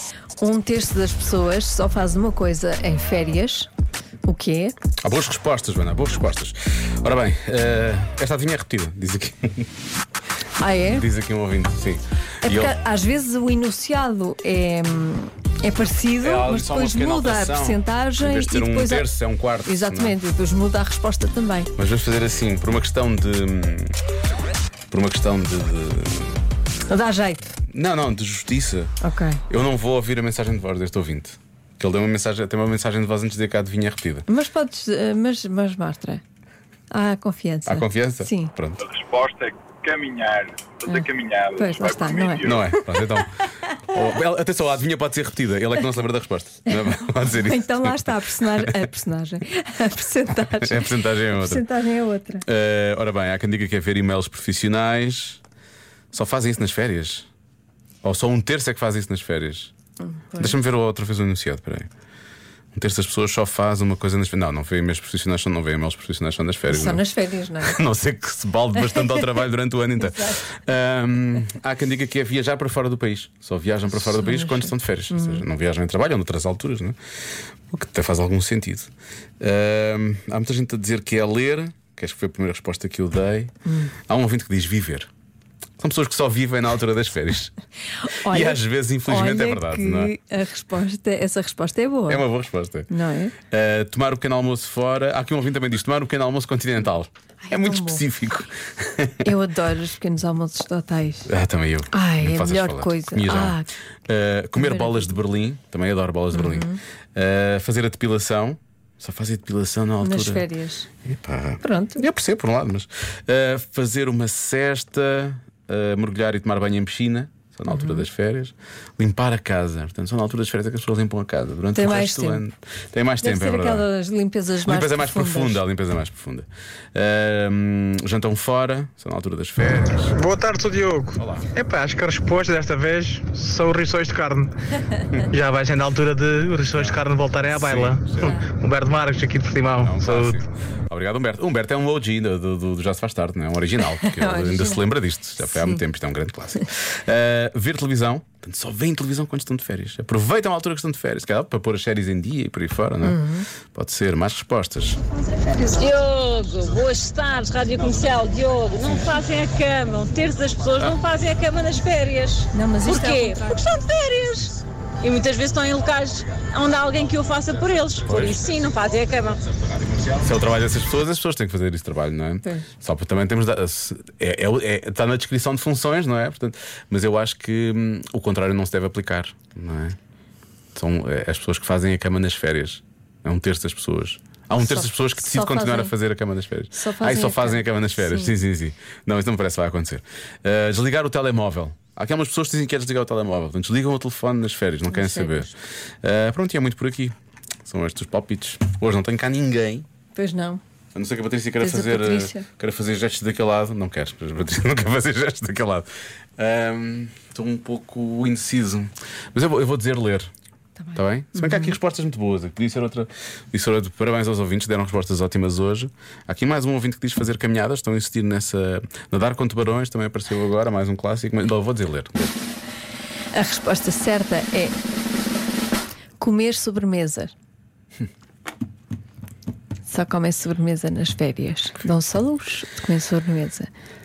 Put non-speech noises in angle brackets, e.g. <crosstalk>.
Um terço das pessoas só faz uma coisa em férias. O que é? Há boas respostas, Joana, há boas respostas. Ora bem, eh, esta adivinha é repetida, diz aqui, <laughs> Ah, é? diz aqui um ouvinte, sim. É E porque ele- às vezes o enunciado é, hum, é parecido, é algo- mas só uma depois pequena muda alteração. a percentagem Em e vez de ser um depois. há- terço, é um quarto. não é? Exatamente, e depois muda a resposta também. Mas vamos fazer assim, por uma questão de. hum, Por uma questão de. de- Dá jeito. Não, não, de justiça. Ok. Eu não vou ouvir a mensagem de voz deste ouvinte. Que ele deu uma mensagem, tem uma mensagem de voz antes de dizer que a adivinha é repetida. Mas podes. eh, Mas, mas mostra. Há confiança. Há confiança? <laughs> Sim. Pronto. A resposta é caminhar, fazer caminhadas. Ah. Pois, lá vai está, por não é? meio. Não é? <laughs> Pronto, então. Oh, ela- atenção, a adivinha pode ser repetida. Ele é que não se lembra da resposta. Não é? <laughs> Pode dizer isso. Então lá está a personagem. A personagem. <laughs> A percentagem. A percentagem é A outra. percentagem é outra. Eh, ora bem, há quem diga que é ver e-mails profissionais. Só fazem isso nas férias? Ou só um terço é que fazem isso nas férias? Ah, pois. Deixa-me ver outra vez o enunciado, peraí. Um terço das pessoas só faz uma coisa nas férias. Não, não vê e-mails profissionais, só não vê e-mails profissionais, só nas férias. Só não. nas férias, não é? <laughs> A não ser que se balde bastante ao trabalho durante o <laughs> ano inteiro. Ahm, há quem diga que é viajar para fora do país. Só viajam para fora do país quando estão de férias. Ou seja, não viajam em trabalho ou noutras alturas, não é? O que até faz algum sentido. Ahm, há muita gente a dizer que é ler, que acho que foi a primeira resposta que eu dei. Há um ouvinte que diz viver. São pessoas que só vivem na altura das férias. e às vezes, infelizmente, é olha verdade, que não é? A resposta, essa resposta é boa. É uma boa resposta. Não é? Uh, tomar o pequeno almoço fora. Há aqui um ouvinte também diz: tomar o pequeno almoço continental. Ai, é muito tão bom. <laughs> específico. Eu adoro os pequenos almoços de hotéis. Ah, também eu. Ai, Nem é a faças melhor falar. coisa. Comia já. Ah. Uh, comer bolas de Berlim, também adoro bolas de Uhum. Berlim. Uh, fazer a depilação, só fazem depilação na altura. Nas férias. Epá. Pronto. Eu percebo por um lado, mas uh, fazer uma cesta, uh, mergulhar e tomar banho em piscina. Só na Uhum. altura das férias, limpar a casa. Portanto, só na altura das férias é que as pessoas limpam a casa durante Tem o mais resto tempo. do ano. Tem mais Deve tempo, é ser verdade. aquelas limpezas mais Limpeza é mais profundas. profunda, a limpeza mais profunda. Ahm, jantam fora, são na altura das férias. Boa tarde, sou Diogo. Olá. Epá, acho que a resposta desta vez são rissóis de carne. <laughs> Já vai sendo a altura de rissóis de carne voltarem à baila. já. <laughs> Humberto Marques, aqui de Portimão. É um Saúde. clássico. Obrigado, Humberto. Humberto é um OG do, do- do- do Já Se Faz Tarde, não é? <laughs> Um original, porque É um ele ainda original. se lembra disto. Já foi há muito Sim. tempo, isto é um grande clássico. Ah, ver televisão, portanto, só veem televisão quando estão de férias. Aproveitam a altura que estão de férias, se calhar, para pôr as séries em dia e por aí fora, não é? Uhum. Pode ser, mais respostas. Diogo, boas tardes, Rádio Comercial. Diogo, não fazem a cama. Um terço das pessoas não fazem a cama nas férias. Não, mas isto é ao Porquê? contrário. Porque estão de férias. E muitas vezes estão em locais onde há alguém que o faça por eles. Por isso sim, não fazem a cama. Se é o trabalho dessas pessoas, as pessoas têm que fazer esse trabalho, não é? Tem. Só porque também temos. da- se- É, é- é- está na descrição de funções, não é? Portanto, mas eu acho que hum, o contrário não se deve aplicar, não é? São é, as pessoas que fazem a cama nas férias. É um terço das pessoas. Há um Só- terço das pessoas que só decidem continuar fazem- a fazer a cama nas férias. só Ai, fazem só a fazem a cama. cama nas férias. Sim. Sim, sim, sim. Não, isso não me parece que vai acontecer. Ah, desligar o telemóvel. Há aquelas pessoas que dizem que é desligar o telemóvel. Portanto, desligam o telefone nas férias, não querem saber. férias. Ah, pronto, e é muito por aqui. São estes os palpites. Hoje não tenho cá ninguém. Pois não. A não ser que a Patrícia queira Tens a fazer, eh, Patrícia. queira fazer gestos daquele lado. Não queres, mas a Patrícia <laughs> não quer fazer gestos daquele lado. Ahm, Estou um pouco indeciso. Mas eu vou, eu vou dizer ler. Tá Está bem? Se bem que há Uhum. aqui respostas muito boas. Podia ser outra. Podia ser outra. Parabéns aos ouvintes, deram respostas ótimas hoje. Há aqui mais um ouvinte que diz fazer caminhadas. Estão a insistir nessa. Nadar com tubarões também apareceu agora, mais um clássico. Mas não, vou dizer ler. A resposta certa é comer <laughs> sobremesa. Só comem sobremesa nas férias. Dão-se a luz de comer sobremesa.